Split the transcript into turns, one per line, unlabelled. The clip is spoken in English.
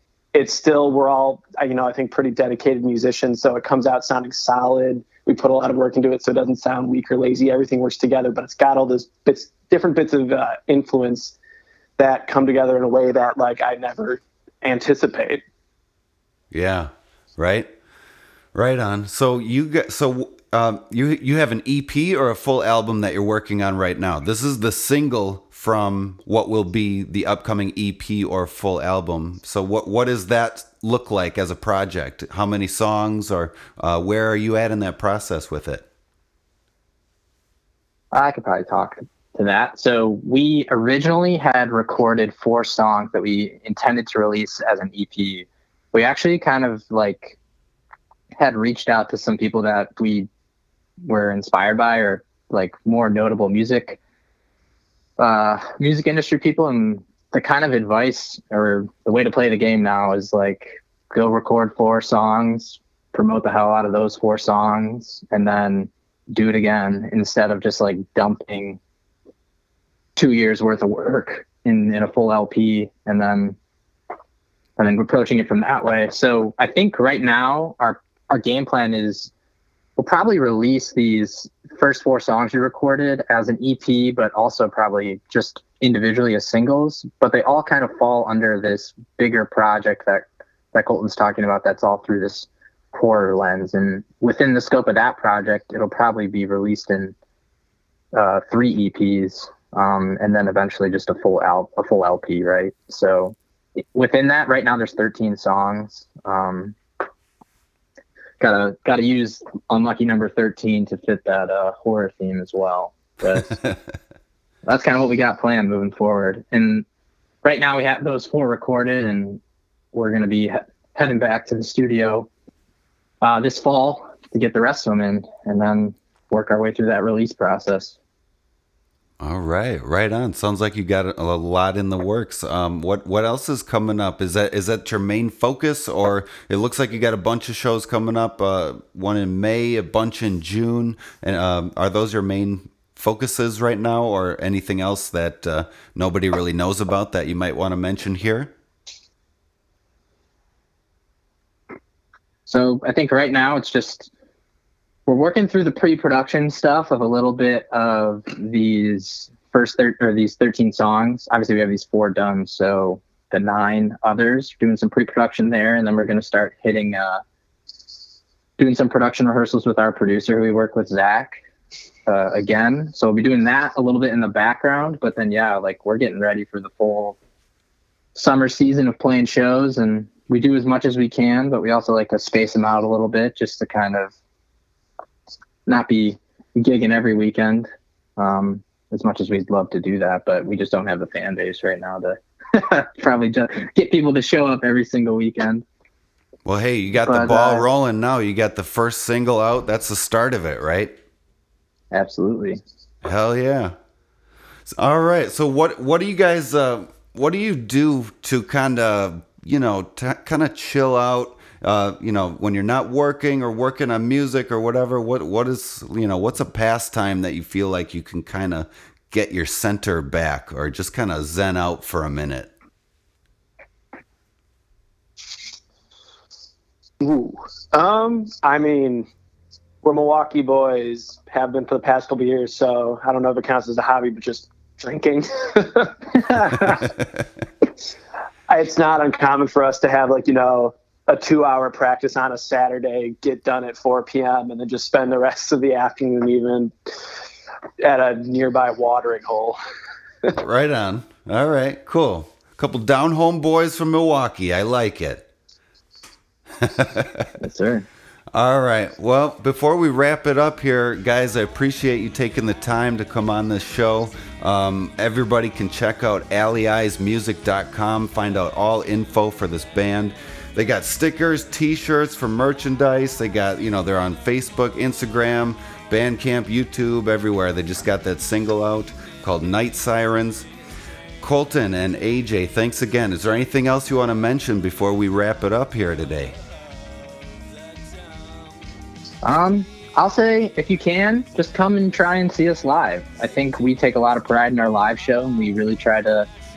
it's still, we're all, you know, I think pretty dedicated musicians. So it comes out sounding solid. We put a lot of work into it so it doesn't sound weak or lazy. Everything works together, but it's got all those bits, different bits of uh, influence that come together in a way that like I never anticipate.
Yeah. Right. Right on. So you get so um, you you have an EP or a full album that you're working on right now. This is the single from what will be the upcoming EP or full album. So what what does that look like as a project? How many songs or uh, where are you at in that process with it?
I could probably talk to that. So we originally had recorded four songs that we intended to release as an EP we actually kind of like had reached out to some people that we were inspired by or like more notable music uh music industry people and the kind of advice or the way to play the game now is like go record four songs promote the hell out of those four songs and then do it again instead of just like dumping two years worth of work in in a full lp and then and then approaching it from that way. So I think right now our our game plan is we'll probably release these first four songs we recorded as an EP, but also probably just individually as singles. But they all kind of fall under this bigger project that that Colton's talking about. That's all through this horror lens, and within the scope of that project, it'll probably be released in uh, three EPs, um, and then eventually just a full al- a full LP, right? So within that right now there's 13 songs um gotta gotta use unlucky number 13 to fit that uh horror theme as well. But that's kind of what we got planned moving forward. And right now we have those four recorded and we're going to be he- heading back to the studio uh this fall to get the rest of them in and then work our way through that release process
all right, right on. Sounds like you got a lot in the works. Um, what what else is coming up? Is that is that your main focus, or it looks like you got a bunch of shows coming up? Uh, one in May, a bunch in June, and um, are those your main focuses right now, or anything else that uh, nobody really knows about that you might want to mention here?
So I think right now it's just we're working through the pre-production stuff of a little bit of these first thir- or these 13 songs. Obviously, we have these four done, so the nine others doing some pre-production there, and then we're going to start hitting uh, doing some production rehearsals with our producer who we work with, Zach, uh, again. So we'll be doing that a little bit in the background. But then, yeah, like we're getting ready for the full summer season of playing shows. And we do as much as we can, but we also like to space them out a little bit just to kind of not be gigging every weekend. Um, as much as we'd love to do that, but we just don't have the fan base right now to probably just get people to show up every single weekend.
Well, hey, you got the ball
uh,
rolling now. You got the first single out. That's the start of it, right?
Absolutely.
Hell yeah. All right. So what what do you guys uh what do you do to kind of, you know, t- kind of chill out uh, you know, when you're not working or working on music or whatever, what what is, you know, what's a pastime that you feel like you can kind of get your center back or just kind of zen out for a minute?
Ooh. Um, I mean, we're Milwaukee boys, have been for the past couple years, so I don't know if it counts as a hobby, but just drinking. it's not uncommon for us to have like, you know, a two hour practice on a Saturday, get done at 4 p.m., and then just spend the rest of the afternoon even at a nearby watering hole.
right on. All right, cool. A couple down home boys from Milwaukee. I like it.
yes, sir.
All right. Well, before we wrap it up here, guys, I appreciate you taking the time to come on this show. Um, everybody can check out alleyeyesmusic.com, find out all info for this band. They got stickers, t-shirts for merchandise. They got, you know, they're on Facebook, Instagram, Bandcamp, YouTube, everywhere. They just got that single out called Night Sirens. Colton and AJ, thanks again. Is there anything else you want to mention before we wrap it up here today?
Um, I'll say if you can, just come and try and see us live. I think we take a lot of pride in our live show, and we really try to